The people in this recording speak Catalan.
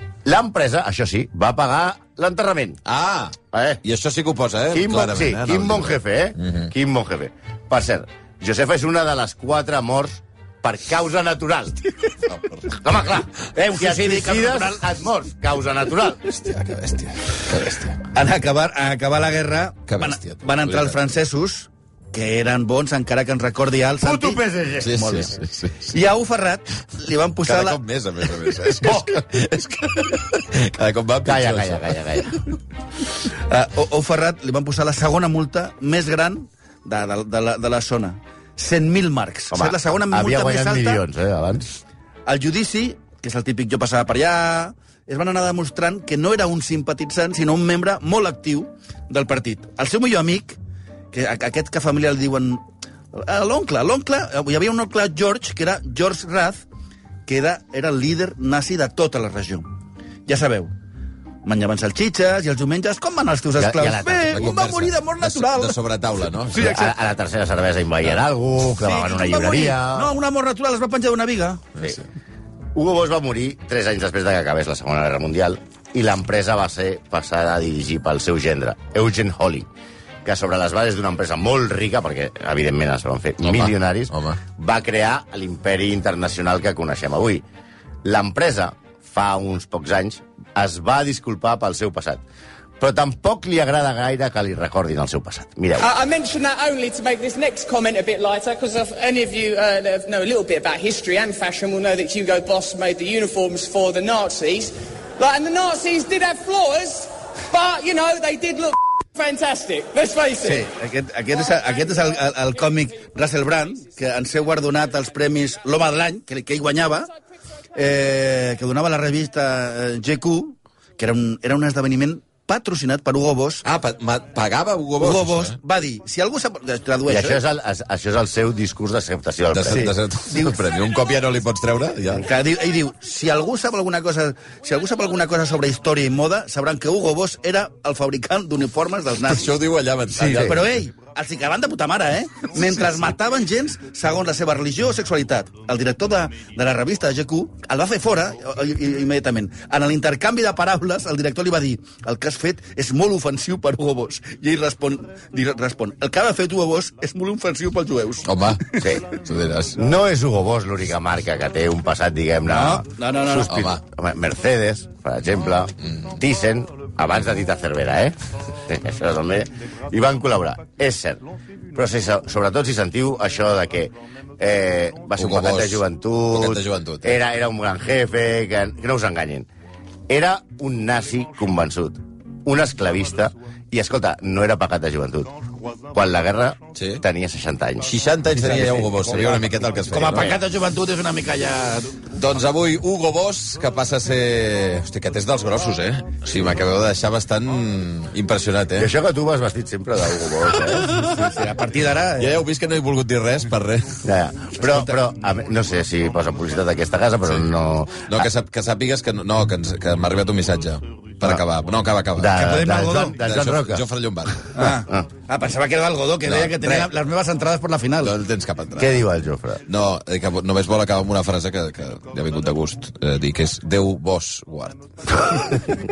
L'empresa, això sí, va pagar l'enterrament. Ah! Eh? I això sí que ho posa, eh? Quin bon, Clarament, sí, eh, en el quin bon llibre. jefe, eh? Mhm. Quin bon jefe. Per cert, Josefa és una de les quatre morts per causa natural. Home, clar, eh, si et suïcidi, causa suïcides, natural. et mors. Causa natural. Hòstia, que bèstia. Que bèstia. En acabar, en acabar la guerra Que van, bèstia, tu. van entrar els Cuida't. francesos, que eren bons, encara que ens recordi el Santi. Puto PSG. Sí, Molt sí, bé. sí, sí, sí. I a Ferrat li van posar Cada la... cop més, a més a més. És que, és que, és que... Cada cop va pitjor. Calla, això. calla, calla, calla. Uh, o, o Ferrat li van posar la segona multa més gran de, de, de, la, de la zona. 100.000 marcs. Home, la segona havia multa més guanyat alta. milions, eh, abans. El judici, que és el típic jo passava per allà, es van anar demostrant que no era un simpatitzant, sinó un membre molt actiu del partit. El seu millor amic, que a- aquest que a família li diuen... eh, L'oncle, l'oncle... Hi havia un oncle George, que era George Rath, que era, era el líder nazi de tota la regió. Ja sabeu, menjaven salxitxes i els diumenges... Com van els teus Ja- ja esclaus? la- La Bé, un va conversa. morir de mort De so- natural. De sobretaula, no? Sí, a, a la tercera cervesa invaïen algú, clavaven una un va morir. llibreria... No, una mort natural es va penjar d'una viga. Sí. Hugo Boss va morir 3 anys després de que acabés la Segona Guerra Mundial i l'empresa va ser passada a dirigir pel seu gendre, Eugen Holly, que sobre les bases d'una empresa molt rica, perquè evidentment es van fer Home, home, milionaris, home. va crear l'imperi internacional que coneixem avui. L'empresa, fa uns pocs anys, es va disculpar pel seu passat, però tampoc li agrada gaire que li recordin el seu passat. Mireu. Ah, I, I mention that only to make this next comment a bit lighter, because if any of you uh, that know a little bit about history and fashion will know that Hugo Boss made the uniforms for the Nazis. Like, and the Nazis did have flaws, but, you know, they did look fantastic. Let's face Sí, it. aquest, aquest és, aquest és el, el, el còmic Russell Brand, que ens heu guardonat els premis l'home de l'any, que, que ell guanyava, eh, que donava la revista eh, GQ, que era un, era un esdeveniment patrocinat per Hugo Boss. Ah, pa ma- pagava Hugo Boss? això, Hugo Boss eh? va dir, si algú sap... eh? I Tradueixo, això això és, el, es- això és el seu discurs d'acceptació del De, premi. de, de, de, de premi. Un cop ja no li pots treure? Ja. Que diu, ell diu, si algú sap alguna cosa si algú sap alguna cosa sobre història i moda, sabran que Hugo Boss era el fabricant d'uniformes dels nazis. Això ho diu allà. Sí, allà. Però ell, els hi cagaven de puta mare, eh? Mentre es mataven gens segons la seva religió o sexualitat. El director de, de la revista de GQ el va fer fora eh, i, i, immediatament. En l'intercanvi de paraules, el director li va dir el que has fet és molt ofensiu per Hugo Boss. I ell respon, li respon el que ha fet Hugo Boss és molt ofensiu pels jueus. Home, Sí. tu diràs. No és Hugo Boss l'única marca que té un passat, diguem-ne... No, no, no, no. sospit- Home. Home, Mercedes, per exemple, Thyssen, abans de Tita Cervera, eh? això també. I van col·laborar, és cert. Però si, sobretot si sentiu això de que eh, va ser un Hugo pecat de Boss, joventut, pecat de joventut, eh? era, era un gran jefe, que, que no us enganyin. Era un nazi convençut, un esclavista, i, escolta, no era pecat de joventut. Quan la guerra sí. tenia 60 anys. 60 anys tenia ja Hugo Boss, sabia una miqueta el que es feia. Com a no? pecat de joventut és una mica ja... Doncs avui Hugo Boss, que passa a ser... Hosti, aquest és dels grossos, eh? Sí, m'acabeu de deixar bastant impressionat, I eh? això que tu vas vestit sempre d'Hugo Boss, eh? Sí, sí, a partir d'ara... eh, Ja heu vist que no he volgut dir res per res. Ja, ja. però, però a, me- no sé si posa publicitat aquesta casa, però sí. no... No, que, sap, que sàpigues que, no- no, que, ens, que m'ha arribat un missatge per acabar. No, acaba, acaba. Ah. De, de, podem de, algodó? Joan, de Joan Jo- Roca. Jofre Llombard. Ah, ah pensava que era l'algodó, que No, deia que tenia res. les meves entrades per la final. No el tens cap entrada. Què diu el Jofre? No, eh, que només vol acabar amb una frase que, que li ha vingut de gust eh, dir, que és Déu vos guard.